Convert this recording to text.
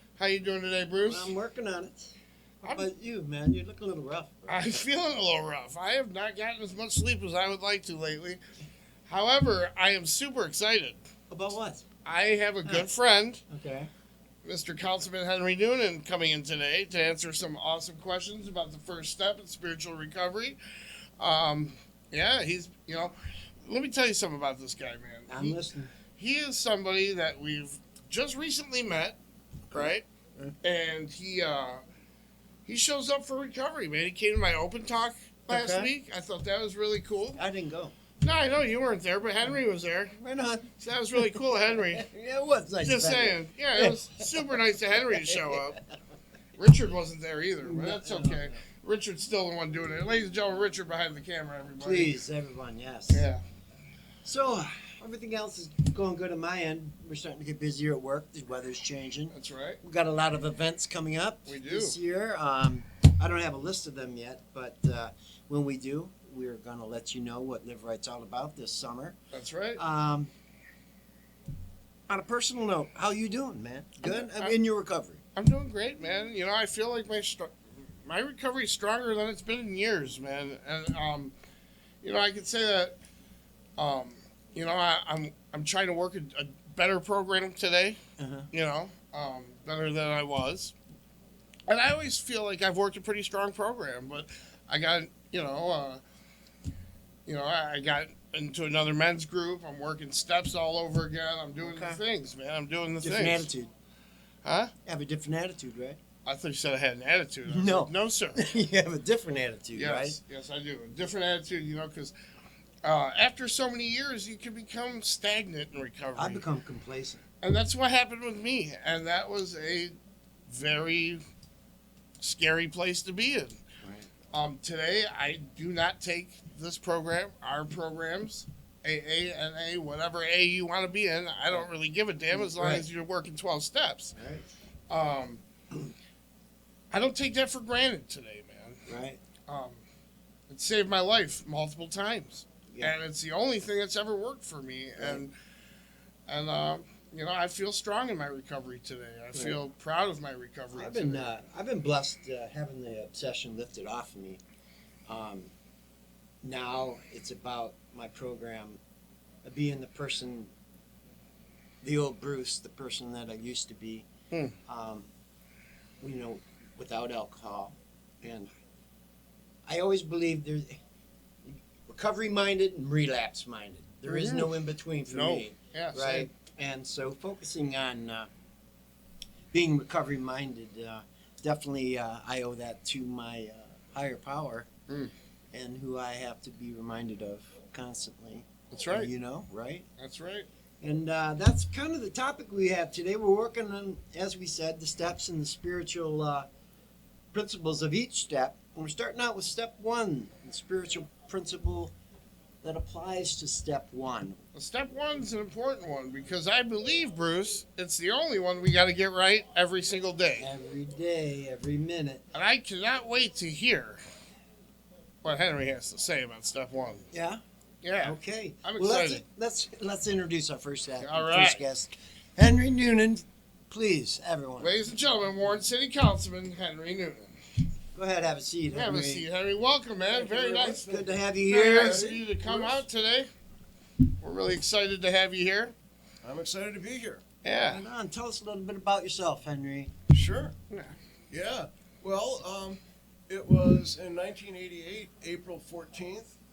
How you doing today, Bruce? I'm working on it. How I'm- about you, man? You look a little rough. I'm feeling a little rough. I have not gotten as much sleep as I would like to lately. However, I am super excited. About what? I have a good Nice. friend, Okay. Mr. Councilman Henry Noonan, coming in today to answer some awesome questions about the first step in spiritual recovery. Um, yeah, he's, you know, let me tell you something about this guy, man. I'm He- listening. he is somebody that we've just recently met, right? And he uh, he shows up for recovery, man. He came to my open talk last Okay. week. I thought that was really cool. I didn't go. No, I know you weren't there, but Henry was there. Right on. So that was really cool, Henry. yeah, it was nice. Just of Henry. saying, yeah, it was super nice to Henry to show up. Richard wasn't there either, but that's No, okay. Richard's still the one doing it. Ladies and gentlemen, Richard behind the camera, everybody. Please, everyone, yes. Yeah. So, everything else is going good on my end. We're starting to get busier at work. The weather's changing. That's right. We've got a lot of events coming up We do. this year. Um, I don't have a list of them yet, but uh, when we do, we're going to let you know what Live Right's all about this summer. That's right. Um, on a personal note, how you doing, man? Good. I'm I'm- in your recovery. I'm doing great, man. You know, I feel like my str- my recovery is stronger than it's been in years, man. And um, you know, I could say that. Um, you know, I, I'm I'm trying to work a, a better program today. Uh-huh. You know, um, better than I was. And I always feel like I've worked a pretty strong program, but I got you know, uh, you know, I, I got into another men's group. I'm working steps all over again. I'm doing Okay. the things, man. I'm doing the Different things. attitude. Huh? You have a different attitude, right? I thought you said I had an attitude. I was No. like, no, sir. you have a different attitude, yes, right? yes, I do. A different attitude, you know, because uh, after so many years, you can become stagnant in recovery, I become complacent. and that's what happened with me. And that was a very scary place to be in. Right. Um, today, I do not take this program, our programs, AA, NA, whatever A you want to be in. I don't really give a damn as long Right. as you're working twelve steps. Right. Um, I don't take that for granted today, man. Right. Um, it saved my life multiple times, Yeah. and it's the only thing that's ever worked for me. And and uh, you know, I feel strong in my recovery today. I feel proud of my recovery. I've been today. uh, I've been blessed uh, having the obsession lifted off of me. Um, now it's about my program uh, being the person, the old Bruce, the person that I used to be. Hmm. Um, you know, without alcohol, and I always believe there's recovery minded and relapse minded. There is no in between for Mm-hmm. No. me yeah, same. right? And so focusing on uh, being recovery minded, uh, definitely uh, I owe that to my uh, higher power Mm. and who I have to be reminded of constantly. That's right. You know, right? That's right. And uh, that's kind of the topic we have today. We're working on, as we said, the steps and the spiritual uh, principles of each step. And we're starting out with step one, the spiritual principle that applies to step one. Well, Step one's an important one because I believe, Bruce, it's the only one we got to get right every single day. Every day, every minute. And I cannot wait to hear what Henry has to say about step one. Yeah. Yeah. Okay. I'm well, excited. Let's, let's let's introduce our first act, All first right. guest, Henry Noonan. Please, everyone, Ladies and gentlemen, Warren City Councilman Henry Newton. go ahead, have a seat. Have a Henry. seat, Henry. Welcome, man. Thank you Very much. nice. Good to have you Very here. nice of you to come out today. We're really excited to have you here. I'm excited to be here. Yeah. Right on. Tell us a little bit about yourself, Henry. Sure. Yeah. Yeah. Well, um, it was in 1988, April 14th,